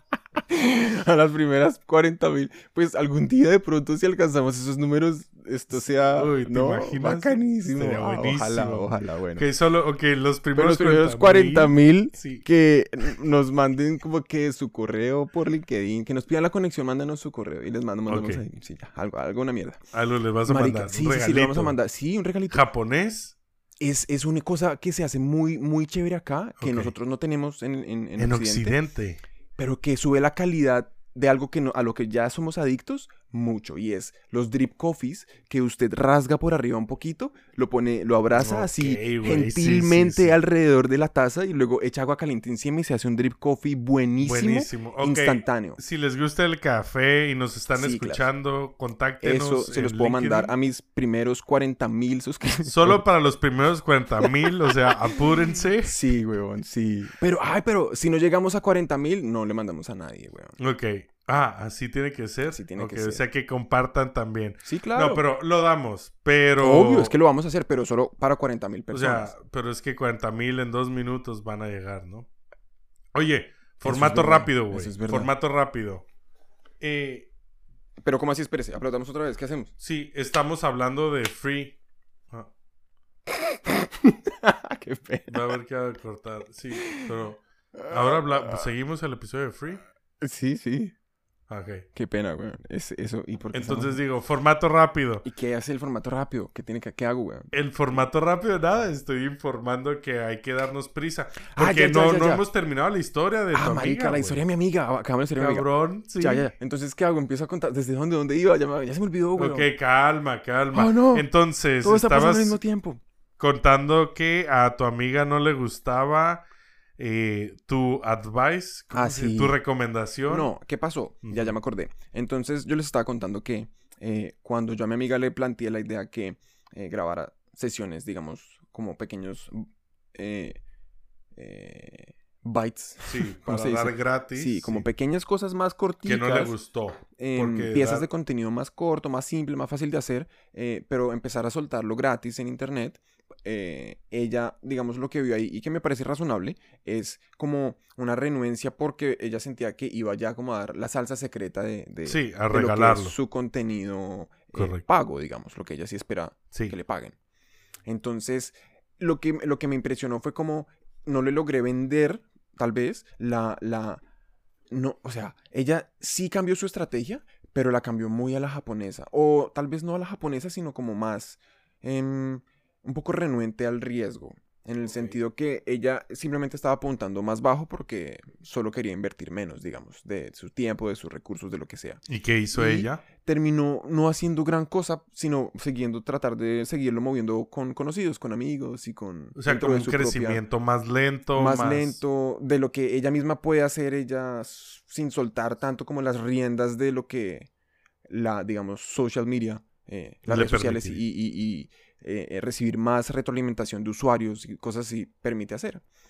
A las primeras 40 mil. Pues algún día de pronto si alcanzamos esos números, esto sea... Uy, ¿te no, imaginas? bacanísimo. Sería Ah, ojalá, buenísimo. ojalá, bueno. Que solo, ok, los Pero primeros, los primeros 40 40 mil. mil Sí. que nos manden como que su correo por LinkedIn, que nos pidan la conexión, mándanos su correo y les mando, mandamos Ok. ahí, sí, ya, algo, algo una mierda. Algo les vas a Marica, mandar. sí, un sí, sí, le vamos a regalito. mandar, sí, un regalito. japonés Es, es una cosa que se hace muy, muy chévere acá, que Ok. nosotros no tenemos en, en, en en, Occidente, Occidente. pero que sube la calidad de algo que no, a lo que ya somos adictos mucho, y es los drip coffees que usted rasga por arriba un poquito, lo pone, lo abraza así Ok, güey, sí, sí, gentilmente sí. alrededor de la taza y luego echa agua caliente encima y se hace un drip coffee buenísimo, Buenísimo. Ok, instantáneo. Si les gusta el café y nos están Sí, claro. escuchando, contáctenos. Eso se en los puedo mandar LinkedIn. a mis primeros 40 mil suscriptores. Solo para los primeros 40 mil, o sea, apúrense. Sí, weón, sí. Pero, ay, pero si no llegamos a 40 mil, no le mandamos a nadie, weón. Ok. Ah, así tiene que ser. Así tiene que Ok, O ser. sea, que compartan también. Sí, claro. No, pero lo damos. Pero. Obvio, es que lo vamos a hacer, pero solo para 40 mil O sea, personas. pero es que 40 mil en dos minutos van a llegar, ¿no? Oye, es formato verdad, rápido, güey. eso es verdad. formato rápido. Eh, pero, ¿cómo así? Espérese, aplaudamos otra vez, ¿qué hacemos? Sí, estamos hablando de Free. Ah, Qué pena. va a haber que cortar. Sí, pero ahora habla- pues, seguimos el episodio de Free. Sí, sí. Ah, Ok. Qué pena, weón. Es, eso, ¿y por qué estamos- Entonces digo, formato rápido. ¿Y qué hace el formato rápido? ¿Qué, tiene que... ¿Qué hago, weón? El formato rápido, nada, estoy informando que hay que darnos prisa. Ah, Porque ya, ya, no, ya, no ya. hemos terminado la historia de tu Ah, amiga, marica, la güey. historia de mi amiga. Ah, Acabamos de historia de mi amiga. Cabrón, sí. Ya, ya, ya. Entonces, ¿qué hago? Empiezo a contar. ¿Desde dónde, dónde iba? Ya, me- ya se me olvidó, weón. Ok, calma, calma. Oh, no. Entonces, Todo está pasando estabas al mismo tiempo. contando que a tu amiga no le gustaba eh, tu advice, ¿cómo Ah, se- sí. tu recomendación. No, ¿qué pasó? Ya, ya me acordé. Entonces yo les estaba contando que eh, cuando yo a mi amiga le planteé la idea que eh, grabara sesiones, digamos, como pequeños eh, eh, bytes. Sí, para ¿Cómo se dice? dar gratis. Sí, como pequeñas cosas más cortitas. Que no le gustó. em, porque piezas dar- de contenido más corto, más simple, más fácil de hacer, eh, pero empezar a soltarlo gratis en internet. eh, ella, digamos, lo que vio ahí y que me parece razonable es como una renuencia porque ella sentía que iba ya como a dar la salsa secreta de, de- Sí, a eh, de lo que es regalarlo. su contenido eh, Correcto. pago, digamos, lo que ella sí espera Sí. que le paguen. Entonces, lo que, lo que me impresionó fue como no le logré vender, tal vez, la, la... No, o sea, ella sí cambió su estrategia, pero la cambió muy a la japonesa. O tal vez no a la japonesa, sino como más... em, un poco renuente al riesgo. En el Ok. sentido que ella simplemente estaba apuntando más bajo porque solo quería invertir menos, digamos, de su tiempo, de sus recursos, de lo que sea ¿Y qué hizo Y- ella? terminó no haciendo gran cosa, sino siguiendo, tratar de seguirlo moviendo con conocidos, con amigos y con... O sea, dentro como de un su propia- crecimiento más lento. más, lento, de lo que ella misma puede hacer, ella s- sin soltar tanto como las riendas de lo que la, digamos, social media, eh, las Le redes sociales y, permite. y- y, eh, eh, recibir más retroalimentación de usuarios y cosas así permite hacer.